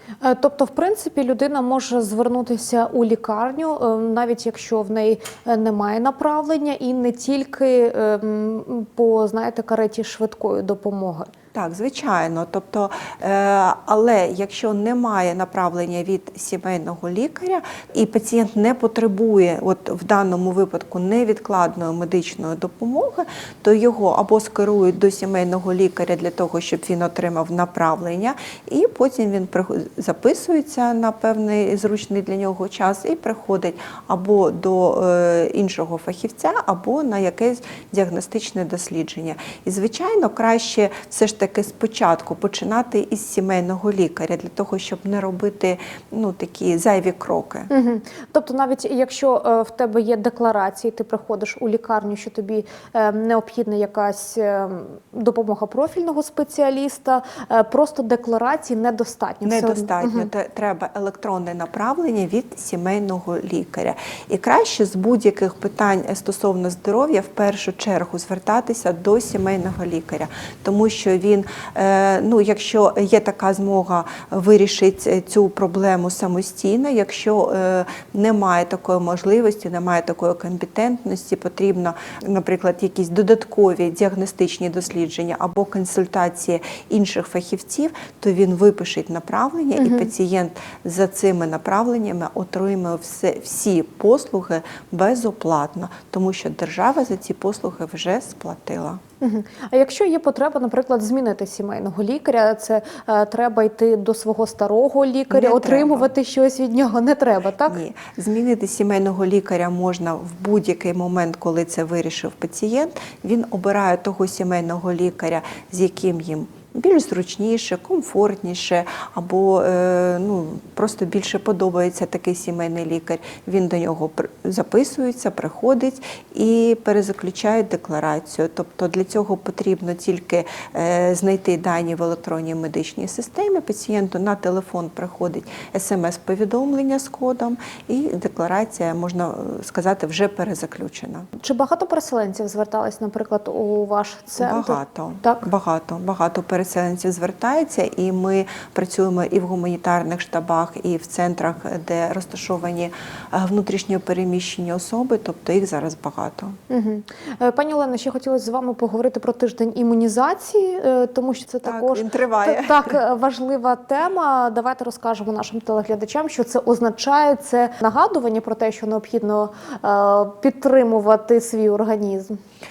Тобто, в принципі, людина може звернутися у лікарню, навіть якщо в неї немає направлення, і не тільки по знаєте кареті швидкої допомоги. Так, звичайно. Тобто, е, але якщо немає направлення від сімейного лікаря і пацієнт не потребує, от в даному випадку невідкладної медичної допомоги, то його або скерують до сімейного лікаря для того, щоб він отримав направлення, і потім він записується на певний зручний для нього час і приходить або до е, іншого фахівця, або на якесь діагностичне дослідження. І звичайно, краще все ж таки спочатку починати із сімейного лікаря для того, щоб не робити ну такі зайві кроки. Угу. Тобто, навіть якщо е, в тебе є декларації, ти приходиш у лікарню, що тобі е, необхідна якась е, допомога профільного спеціаліста, е, просто декларації недостатньо. Недостатньо. Те- треба електронне направлення від сімейного лікаря. І краще з будь-яких питань стосовно здоров'я в першу чергу звертатися до сімейного лікаря, тому що він, е, ну якщо є така змога, вирішить е, цю проблему самостійно. Якщо е, немає такої можливості, немає такої компетентності, потрібно, наприклад, якісь додаткові діагностичні дослідження або консультації інших фахівців, то він випишеть направлення, і пацієнт за цими направленнями отримує все, всі послуги безоплатно, тому що держава за ці послуги вже сплатила. А якщо є потреба, наприклад, змінити сімейного лікаря, це е, треба йти до свого старого лікаря, Не отримувати щось від нього не треба, так? Ні, змінити сімейного лікаря можна в будь-який момент, коли це вирішив пацієнт. Він обирає того сімейного лікаря, з яким їм більш зручніше, комфортніше, або е, ну, просто більше подобається такий сімейний лікар. Він до нього записується, приходить і перезаключає декларацію. Тобто для цього потрібно тільки е, знайти дані в електронній медичній системі. Пацієнту на телефон приходить смс-повідомлення з кодом, і декларація, можна е, сказати, вже перезаключена. Чи багато переселенців звертались, наприклад, у ваш центр? Багато, Так. багато, багато переселенців звертається, і ми працюємо і в гуманітарних штабах, і в центрах, де розташовані е, внутрішньо переміщені особи, тобто їх зараз багато. Угу. Пані Олено, ще хотілося з вами поговорити про тиждень імунізації, е, тому що це Так, також він триває. та- так важлива тема. Давайте розкажемо нашим телеглядачам, що це означає. Це нагадування про те, що необхідно підтримувати свій організм.